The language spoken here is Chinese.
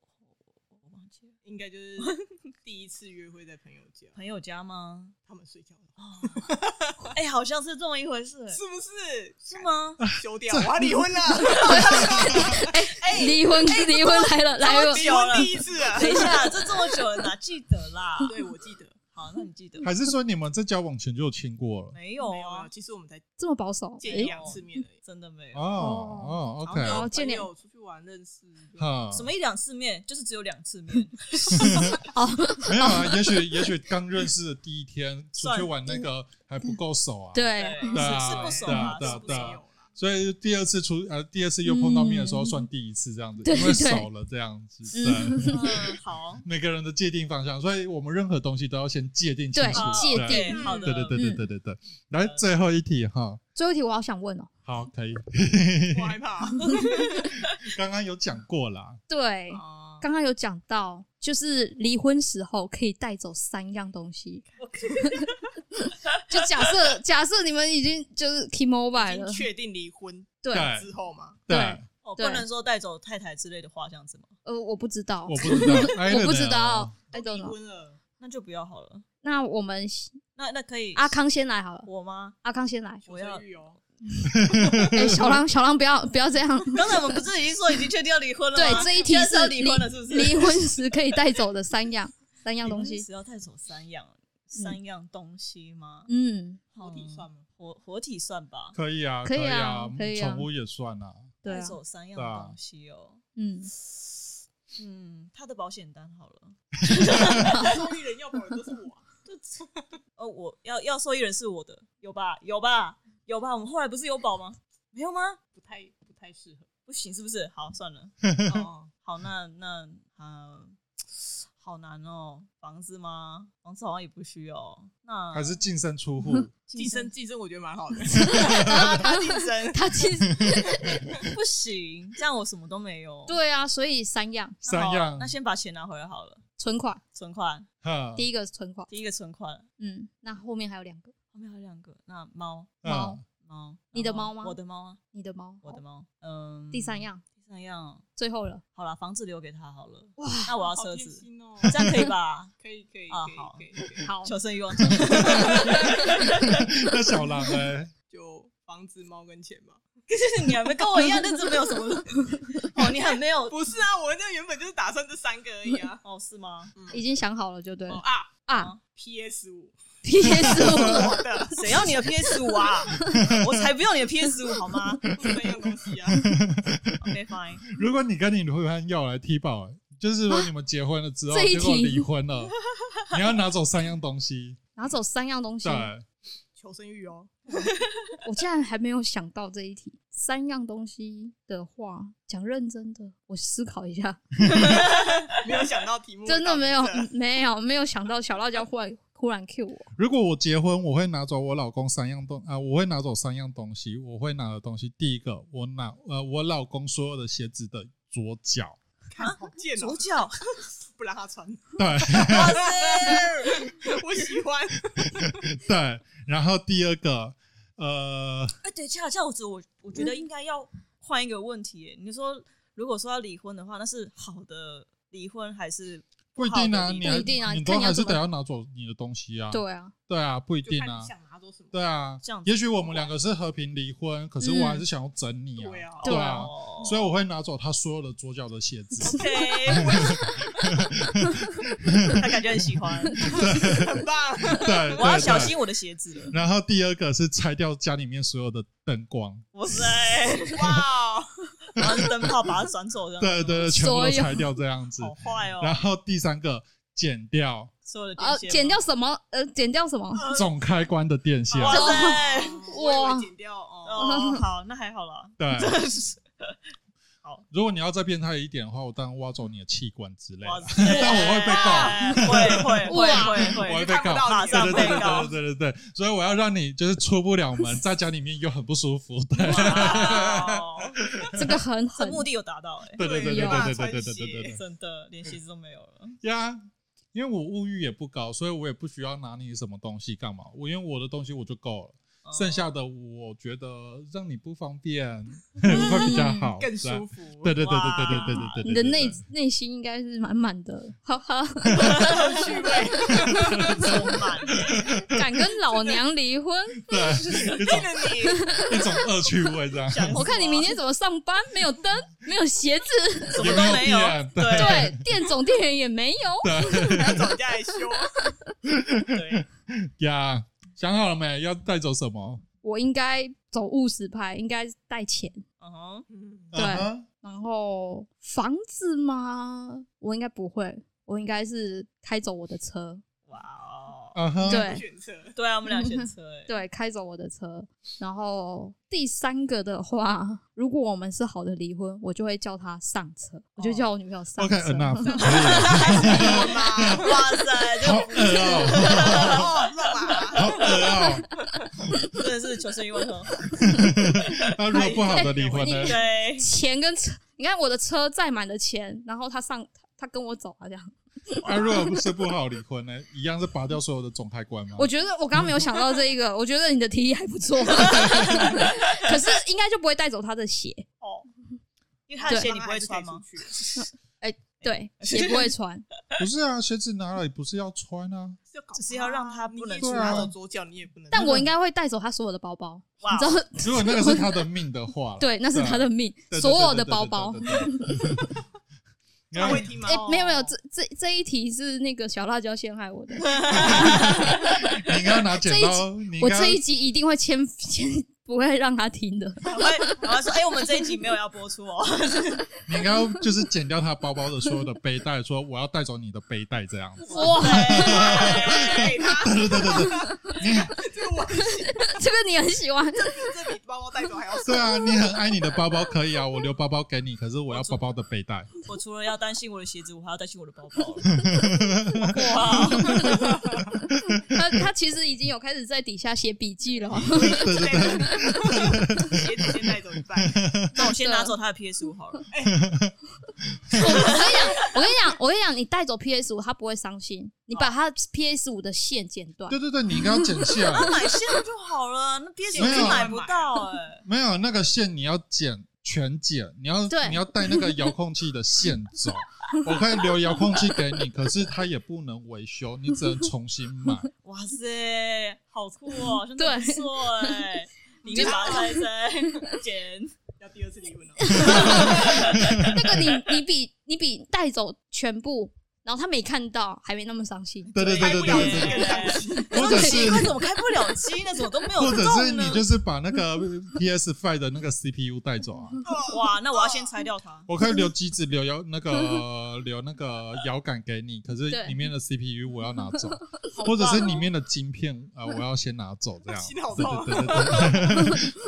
吧，我忘记了应该就是 第一次约会在朋友家，朋友家吗？他们睡觉了， 哎，好像是这么一回事，是不是？是 吗？休掉，我要离婚了，哎离婚离婚来了来了，离婚第一次啊！等一下，这这么久了哪记得 啦？对，我记得好，那你记得还是说你们在交往前就亲过了？没有没有没啊哦有，？其实我们才这么保守，哎见一诶，两次面而已。真的没有。哦哦，OK，然后哦见朋面友出去玩认识，哈，什么一两次面，就是只有两次面， 哦没有啊？也许也许刚认识的第一天出去玩那个还不够熟啊，对，是对啊是不熟对啊啊，对是啊不对熟啊没有啦，所以第二次出呃第二次又碰到面的时候嗯算第一次这样子，对因为对少了这样子，嗯对。 嗯， 好，每个人的界定方向，所以我们任何东西都要先界定清对楚。界啊对定好的，对对对对嗯对对对。来最后一题哈，最后一题我好想问哦，好，可以。我 害怕。刚刚有讲过啦，对，哦刚刚有讲到，就是离婚时候可以带走三样东西。 就假设假设你们已经就是 k i m o b i 已 l 了经，确定离婚对，对之后吗？对，对哦，不对能说带走太太之类的话，这样子吗？呃，我不知道，我不 知道，I 哎我不 don't 知 know 道。，I don't 离 know。婚了，那就不要好了。那我们那那可以阿啊康先来好了，我吗？阿康先来。 求我要生欲哦， 哎，小狼小狼不要不要这样。刚才我们不是已经说已经确定要离婚了吗？对，这一题现在是要离离婚了，是不是？离婚时可以带走的三样 三样东西。只要带走三样，三样东西吗？嗯，活体算吗？活活体算吧，可以啊，可以以啊可以啊宠物也算啊。对带啊，走三样对啊东西哦。 嗯，嗯，他的保险单好了。受益人要保的都是我啊，哦，我要要受益人是我的，有吧？有吧？有吧？我们后来不是有保吗？没有吗？不太不太适合。不行，是不是？好，算了。啊哦，好，那那啊、好难哦。房子吗？房子好像也不需要。那还是净身出户，寄生寄生，我觉得蛮好的。他竞争他其实不行，这样我什么都没有。对啊，所以三样那好，三样那。先把钱拿回来好了。存款，存款，哈第一个是存款。第一个存款，嗯，那后面还有两个后面还有两个。那猫，猫，嗯猫，你的然后猫吗我的猫啊，你的猫，我的猫。嗯，第三，样，第三样，最后了，好了，房子留给他好了。嗯哇，那我要好车贴子，心哦，这样可以吧？ 可以可以啊可以好可以可 以，好，求生欲 望， 那小狼呢？就房子、猫跟钱吧。你还没跟我一样认真，没有什 么哦，你很没有不是啊，我那原本就是打算这三个而已 啊。哦，是吗？嗯已经想好了就对哦了啊啊，PS 五， ，PS 五，我的，谁要你的 PS 五啊？我才不要你的 PS 五好吗不是一样东西啊。 ？OK fine，如果你跟你女朋友来踢爆、欸，就是说你们结婚了之后，啊这一结果题离婚了，你要拿走三样东 西。拿走三样东西对，，求生欲哦，我竟然还没有想到这一题。三样东西的话，讲认真的，我思考一下，没有想到题目真的没有到底 是，没有，没有想到小辣椒忽然忽然 Q 我，如果我结婚，我会拿走我老公三样东啊、我会拿走三样东西。我会拿的东西，第一个，我拿呃我老公所有的鞋子的左脚。看好贱哦左，脚，不让他穿，对哇塞！我喜欢。对，然后第二个，呃，哎，对，这样这样子，我我觉得应该要换一个问题耶。你说，如果说要离婚的话，那是好的离婚还是不一定好啊，的你不还一定啊你看都你要还是怎么得要拿走你的东西啊。对啊，对啊，不一就定看啊你。想拿走什么。对啊这样，子也许我们两个是和平离婚，可是我还是想要整你对啊啊，对啊，哦所以我会拿走他所有的左脚的鞋子。 OK，他感觉很喜欢。很棒，对，我要对小。对心我的鞋子了。然后第二个是拆掉家里面所有的灯光，哇塞，哇哦，然后灯泡把它转走，这样对对对，全部所都有拆掉这样子好。坏然哦。后第三个剪掉所有的呃，电线吗减掉什么？呃，减掉什么？啊总开关的电线，哇塞！ 我以为剪掉哦，啊哦，好，那还好啦。对。好，如果你要再变态一点的话，我当然挖走你的气管之类哇的。塞！但我会被 告会会会我会会被看不告，到你对啊对对被对告对对对对，所以我要让你就是出不了门，在家里面又很不舒服。对会。哇哦这个 很这狠，目的有达到哎，对对对对对对对对对对对真的连鞋子都没有了。对呀！因为我物欲也不高，所以我也不需要拿你什么东西干嘛。我因为我的东西我就够了，哦剩下的我觉得让你不方便 会比较好，更对啊舒服， 对对对对对哇对对对对，嗯你的内对内心应该是满 满的，哈哈，充满 敢跟老娘离 婚？对一对种了你，一种恶趣味这样，想我看你明天怎么上班？没有灯，没有鞋子，什也么没都有没有变，对对 对，店总店员也没有。要找人家来 修，对，呀。想好了没？要带走什么？我应该走务实派，应该带钱，嗯哼，对嗯哼然后房子嗯吗？我应该不会，我应该是开走我的车，哇哦，哦。啊哈，对选车，对啊，我们俩选车哎、对，开走我的车。然后第三个的话，如果我们是好的离婚，我就会叫他上车，我就叫我女朋友上车。 ，OK enough，我嘛，哇塞，好就恶哦， 哦，乱嘛，好恶哦。真的是求生欲望 很好。那如果不好的离婚哎呢？对，钱跟车，你看我的车载满了钱，然后他上他他跟我走啊，这样。啊，如果不是不好离婚呢？一样是拔掉所有的总开关吗？我觉得我刚刚没有想到这一个，我觉得你的提议还不错，可是应该就不会带走他的鞋，哦，因为他的对鞋你不会穿吗？？对，鞋不会穿。不是啊，鞋子拿了也不是要穿啊。只是要让他不 能你也对啊拿走左脚，你也不能。但我应该会带走他所有的包包，哇你知道？如果那个是他的命的话，对，那是他的命，对，对所有的包包。。对对对对对对对你他看会听吗哎、？哦没有没有，这这这一题是那个小辣椒陷害我的。你应该拿剪刀，你应我该这一集一定会签签，不会让他 听的。赶快赶快说，哎、我们这一集没有要播出哦。你应该就是剪掉他包包的所有的背带，说我要带走你的背带这样子。哇，对对哎他对对对对，这个我这个你很喜欢，这比包包带走还要对啊，你很爱你的包包可以啊，我留包包给你，可是我要包包的背带。我除了要担心我的鞋子，我还要担心我的包包。哇，他他其实已经有开始在底下写笔记了。哦对对对，鞋子先带走一半，那我先拿走他的 PS 五好了。 我跟你讲，我跟你讲，你带走 PS 五，他不会伤心。你把他 PS 五的线剪断哦对，对对，你应该要剪下来他。买线就好了，那 PS 五没有啊就买不到哎、没有那个线，你要剪全剪，你要对你要带那个遥控器的线走。我可以留遥控器给你，可是它也不能维修，你只能重新买。哇塞，好酷哦，真对的不错哎、里面把它塞一塞，剪。要第二次离婚了。那个你你比你比带走全部，然后他没看到，还没那么伤心。 对对对哎对对对对，对或者是奇怪，怎么开不了机呢？怎么都没有或者是动你呢？就是把那个 PS Five 的那个 CPU 带走啊。哇，那我要先拆掉它。我可以留机子，留遥那个留那个摇杆给你，可是对里面的 CPU 我要拿走，或者是里面的晶片啊、呃我要先拿走，这样。心好对痛对对对对，